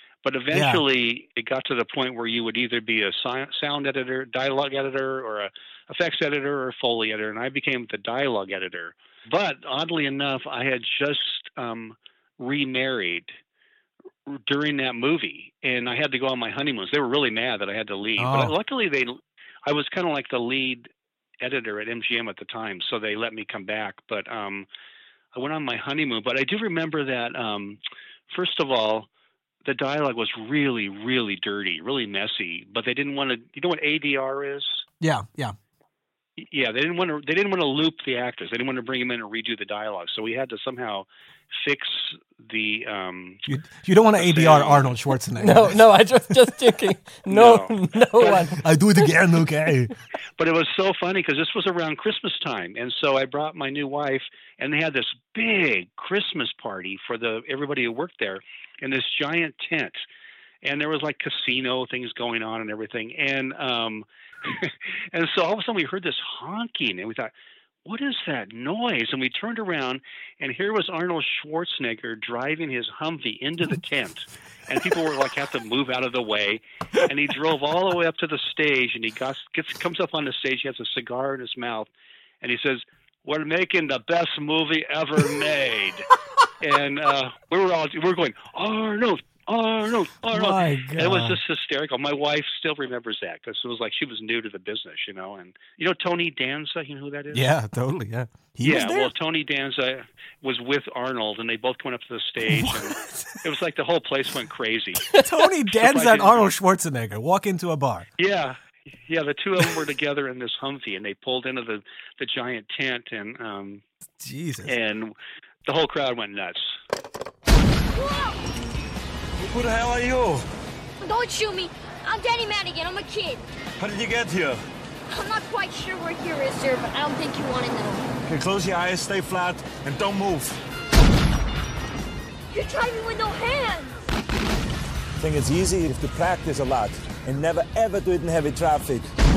But eventually, it got to the point where you would either be a si- sound editor, dialogue editor, or a effects editor, or a foley editor, and I became the dialogue editor. But oddly enough, I had just um, remarried during that movie, and I had to go on my honeymoons. They were really mad that I had to leave, but Oh. luckily they, I was kind of like the lead editor at MGM at the time, so they let me come back. But um, I went on my honeymoon. But I do remember that um, first of all, the dialogue was really, really dirty, really messy. But they didn't want to. You know what ADR is? Yeah, yeah. Y- Yeah, they didn't want to. They didn't want to loop the actors. They didn't want to bring them in and redo the dialogue. So we had to somehow fix the. Um, You, you don't want to ADR Arnold Schwarzenegger. No, no, I was just joking. No, No. no one. I do it again, okay? but it was so funny because this was around Christmas time, and so I brought my new wife, and they had this big Christmas party for the everybody who worked there in this giant tent, and there was like casino things going on and everything, and um, and so all of a sudden we heard this honking, and we thought. What is that noise? And we turned around, and here was Arnold Schwarzenegger driving his Humvee into the tent. And people were like, have to move out of the way and he drove all the way up to the stage and he got, gets comes up on the stage he has a cigar in his mouth and he says we're making the best movie ever made and uh, we were all we were going arnold arnold arnold My and it was God. just hysterical my wife still remembers that because it was like she was new to the business you know and you know tony danza you know who that is Yeah, totally, yeah. He was yeah, there? well, Tony Danza was with Arnold, and they both went up to the stage. And it was like the whole place went crazy. Tony Danza and didn't- Arnold Schwarzenegger walk into a bar. Yeah, yeah. The two of them were together in this Humvee, and they pulled into the the giant tent, and um, Jesus. and the whole crowd went nuts. Who the hell are you? Don't shoot me. I'm Danny Madigan. I'm a kid. How did you get here? I'm not quite sure where here is, sir, but I don't think you want to know. Okay, close your eyes, stay flat, and don't move. You're driving with no hands. I think it's easy if you practice a lot and never ever do it in heavy traffic.